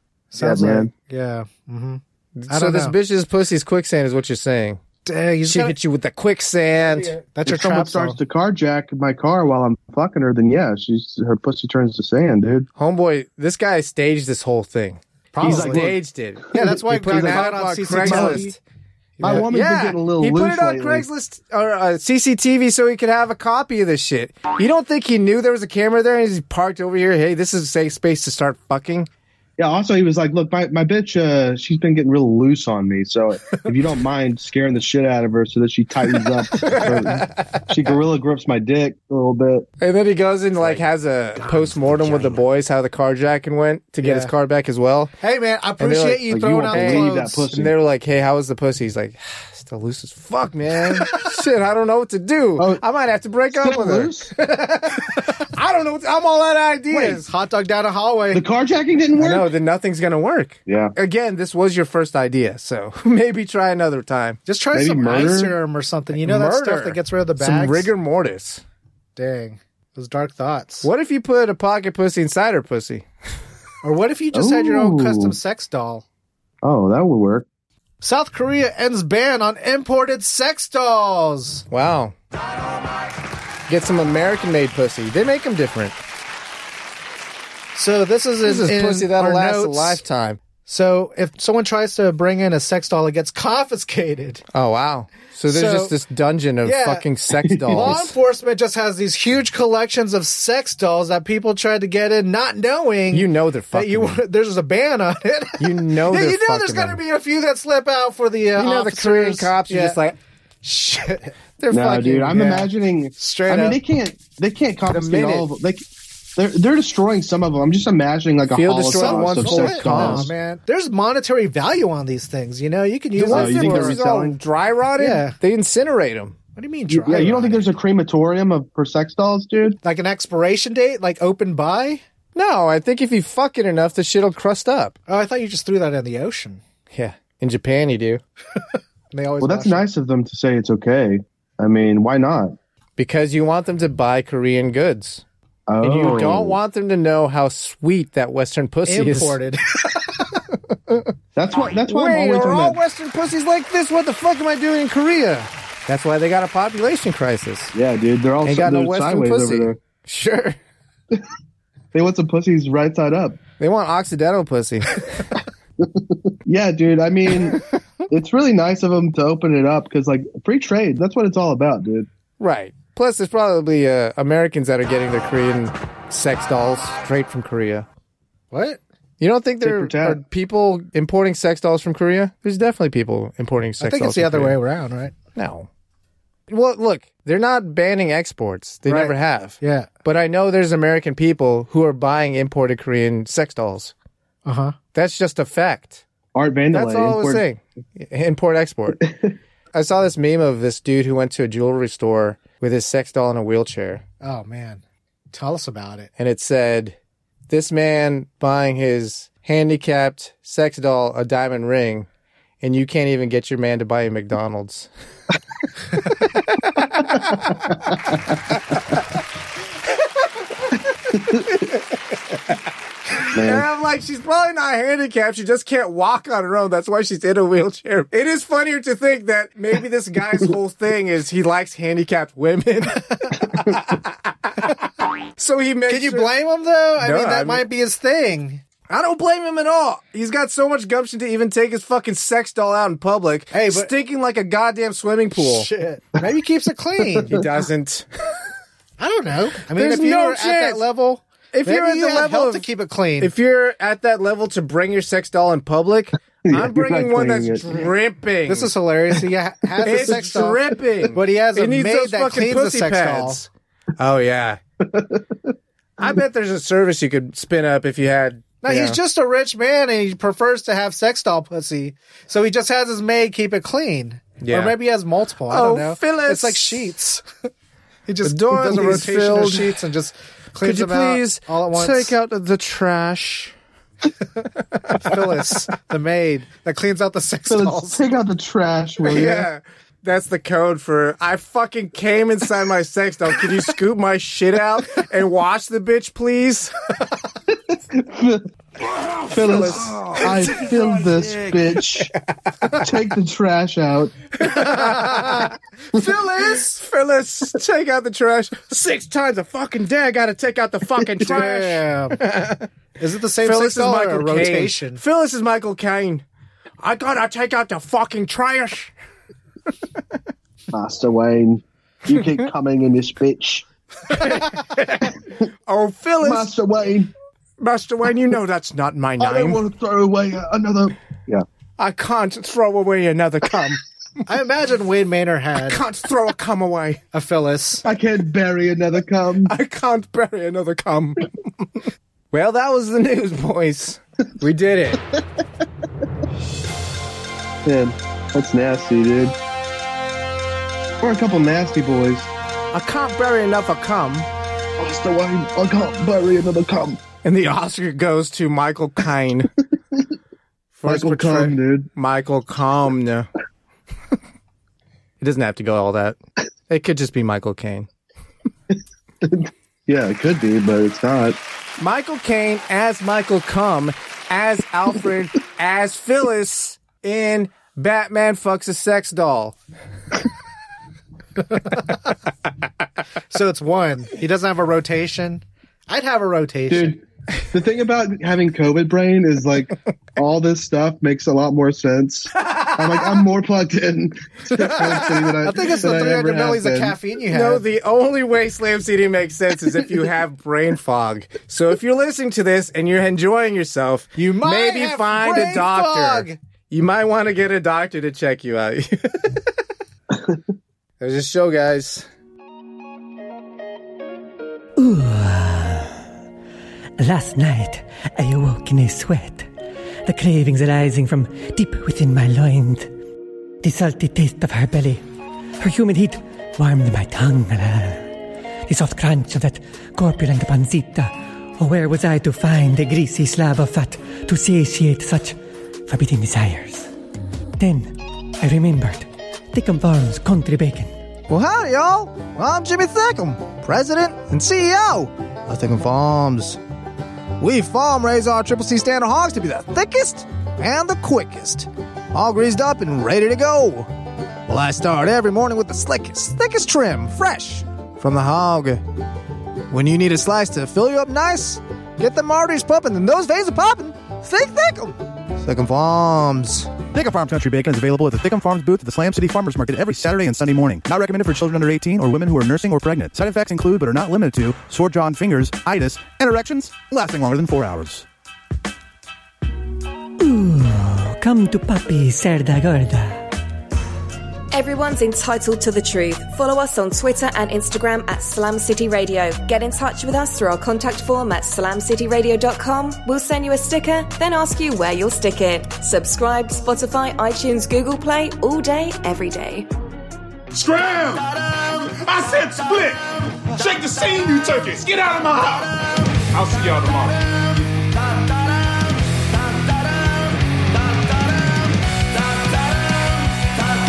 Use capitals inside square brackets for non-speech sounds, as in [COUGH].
Sounds Yeah, like man. yeah. Mm-hmm. I So don't this eh, know. bitch's pussy's quicksand is what you're saying. Dang, you just She gotta- hit you with the quicksand. that's your If someone trap starts song. to carjack my car while I'm fucking her, then yeah, she's her pussy turns to sand, dude. Homeboy, this guy staged this that's thing. He Probably. staged it. yeah, that's why He put it Greg out Lott on Craigslist. My woman's been getting a little he put loose it on lately. Craigslist or uh, CCTV so he could have a copy of this shit. You don't think he knew there was a camera there and he's parked over here? Hey, this is a safe space to start fucking. Yeah. Also, he was like, "Look, my my bitch, uh, she's been getting real loose on me. So if you don't mind scaring the shit out of her so that she tightens up, [LAUGHS] her- she gorilla grips my dick a little bit. And then he goes and like, has a post mortem with the boys how the carjacking went to get his Yeah. car back as well. Hey man, I they're like- appreciate you like, you throwing won't out believe clothes. that pussy. And they were like, "Hey, how was the pussy?" He's like, "Ah, "Still loose as fuck, man. Shit, I don't know what to do. Oh, I might have to break up Still with her. loose? I don't know. What I'm all out of ideas. Hot dog down a hallway. The carjacking didn't I work. know. Then nothing's gonna work. Yeah. Again, this was your first idea, so [LAUGHS] maybe try another time. Just try Maybe some ice murder? serum or something. You know that Murder. stuff that gets rid of the bags. Some rigor mortis. Dang, those dark thoughts. What if you put a pocket pussy inside her pussy? Or what if you just had your own Ooh. custom sex doll? Oh, that would work. South Korea ends ban on imported sex dolls. Wow. Get some American-made pussy. They make them different. So this is This in, is in pussy that'll our last a notes. lifetime. So if someone tries to bring in a sex doll, it gets confiscated. Oh wow! So there's So- just this dungeon of Yeah. [LAUGHS] fucking sex Law dolls. enforcement just has these huge collections of sex dolls that people tried to get in, not knowing You know they're that fucking. you them. [LAUGHS] there's a ban on it. You know [LAUGHS] yeah, they're you know there's fucking gonna them. be a few that slip out for the uh, You know [LAUGHS] the officers. Korean cops are Yeah. just like [LAUGHS] [LAUGHS] shit. they're No, fucking. dude, I'm yeah. imagining. Straight I mean, up. they can't. They can't confiscate minute. all of them. They, c- they're they're destroying some of them. I'm just imagining like a They'll destroy the holocaust ones of full sex of condoms. dolls. Oh, man, there's monetary value on these things. You know, you can use The ones you them that think for- they're were all reselling? dry rotted, Yeah. they incinerate them. What do you mean? You- Dry Yeah, you don't think rotting? there's a crematorium of for sex dolls, dude? like an expiration date, like open buy? No, I think if you fuck it enough, the shit'll crust up. Oh, I thought you just threw that in the ocean. Yeah, in Japan you do And they always Well, that's wash it. nice of them to say it's okay. I mean, why not? because you want them to buy Korean goods, and Oh. you Oh. don't want them to know how sweet that Western pussy is. [LAUGHS] imported. That's why. That's why Wait, I'm always are on all "Oh, that. Western pussies like this? What the fuck am I doing in Korea? That's why they got a population crisis. yeah, dude, they're all Ain't they're got no Western sideways pussy. over there. Sure. They want some pussies right side up. They want Occidental [LAUGHS] pussy. yeah, dude. I [LAUGHS] mean, it's really nice of them to open it up because, like, free trade. That's what it's all about, dude. right. Plus, there's probably uh, Americans that are getting their Korean sex dolls straight from Korea. What? You don't think there Tit for tat. are people importing sex dolls from Korea? There's definitely people importing sex I dolls. think it's the from other Korea. way around, right? No. Well, look, they're not banning exports. They Right. never have. Yeah. But I know there's American people who are buying imported Korean sex dolls. Uh huh. That's just a fact. Art Vandalay. That's all I was import- saying. Import export. I saw this meme of this dude who went to a jewelry store with his sex doll in a wheelchair, Oh man, tell us about it. and it said, "This man buying his handicapped sex doll a diamond ring, and you can't even get your man to buy you McDonald's." And Man. I'm like, she's probably not handicapped. She just can't walk on her own. That's why she's in a wheelchair. It is funnier to think that maybe this [LAUGHS] guy's whole thing is he likes handicapped women. [LAUGHS] so he makes. Can you sure- blame him though? I No, mean, that I mean- might be his thing. I don't blame him at all. He's got so much gumption to even take his fucking sex doll out in public, Hey, but- stinking like a goddamn swimming pool. Shit. Maybe he keeps it [LAUGHS] clean. He doesn't. I don't know. I mean, There's if you no were at chance. that level, If maybe you're at you the had level help of- to keep it clean. if you're at that level to bring your sex doll in public, [LAUGHS] Yeah, I'm you're bringing not one that's cleaning it. dripping. this is hilarious. He ha- has a It's sex doll, dripping. but he has It a needs maid those that fucking cleans the pussy sex pads. [LAUGHS] Oh yeah. I bet there's a service you could spin up if you had. doll. No, you know- he's just a rich man and he prefers to have sex doll pussy, so he just has his maid keep it clean. Yeah. Or maybe he has multiple. I Oh, don't know. Phyllis. It's like sheets. [LAUGHS] he just The door does a is rotation filled. of sheets and just cleans Could you them out please all at once. take out the trash? [LAUGHS] Phyllis, the maid that cleans out the sex So let's [LAUGHS] dolls. take out the trash, will you? That's the code for I fucking came inside my sex doll. Could you scoop my shit out and wash the bitch, please? Phyllis, I filled this bitch. Take the trash out. Phyllis, Phyllis, take out the trash six times a fucking day. I gotta take out the fucking trash. Damn. Is it the same sex Phyllis is doll or Michael a Caine. rotation? Phyllis is Michael Caine. I gotta take out the fucking trash. Master Wayne, you keep coming in this bitch. Oh, Phyllis, Master, Master Wayne, Wayne, you know that's not my I don't name. want to throw away another. Yeah. I can't throw away another cum. I imagine Wayne Manor [LAUGHS] had can't throw a cum away. a Phyllis. I can't bury another cum. I can't bury another cum. [LAUGHS] well, that was the news, boys. We did it. Man, that's nasty, dude. We're a couple nasty boys. I can't bury enough of cum. Master Wayne, I can't bury another cum. And the Oscar goes to Michael [LAUGHS] Caine. First Michael portray- Cum, dude. Michael Caine. it doesn't have to go all that. It could just be Michael Caine. Yeah, it could be, but it's not. Michael Caine as Michael Cum, as Alfred, as Phyllis in Batman Fucks a Sex Doll. So it's one. He doesn't have a rotation. I'd have a rotation. Dude, [LAUGHS] the thing about having COVID brain is like all this stuff makes a lot more sense. I'm like, I'm more plugged in. to [LAUGHS] Slam City than I, I think it's the 300 millis of caffeine you have. No, the only way Slam City makes sense is [LAUGHS] if you have brain fog. So if you're listening to this and you're enjoying yourself, You might maybe have find a brain doctor. fog. You might want to get a doctor to check you [LAUGHS] out. There's a show, guys. Last night, I awoke in a sweat, the cravings arising from deep within my loins. The salty taste of her belly, her humid heat warmed my tongue. The soft crunch of that corpulent panzita. Oh, where was I to find a greasy slab of fat to satiate such forbidding desires? Then I remembered Thickum Farms country bacon. Well, howdy, y'all. Well, I'm Jimmy Thickum, president and CEO of Thickum Farms. We farm raise our Triple C standard hogs to be the thickest and the quickest, all greased up and ready to go. Well, I start every morning with the slickest, thickest trim, fresh from the hog. When you need a slice to fill you up nice, get them arteries pumping and those veins are popping. Think, think 'em. Thickum Farms. Thickum Farms Country Bacon is available at the Thickum Farms booth at the Slam City Farmers Market every Saturday and Sunday morning. Not recommended for children under 18 or women who are nursing or pregnant. Side effects include, but are not limited to, sore jaw and fingers, itis, and erections lasting longer than four hours. Ooh, come to Papi Cerda Gorda. Everyone's entitled to the truth. Follow us on Twitter and Instagram at Slam City Radio. Get in touch with us through our contact form at slamcityradio.com. We'll send you a sticker, then ask you where you'll stick it. Subscribe, Spotify, iTunes, Google Play, all day, every day. Scram! I said split! Shake the scene, you turkeys! Get out of my house! I'll see y'all tomorrow.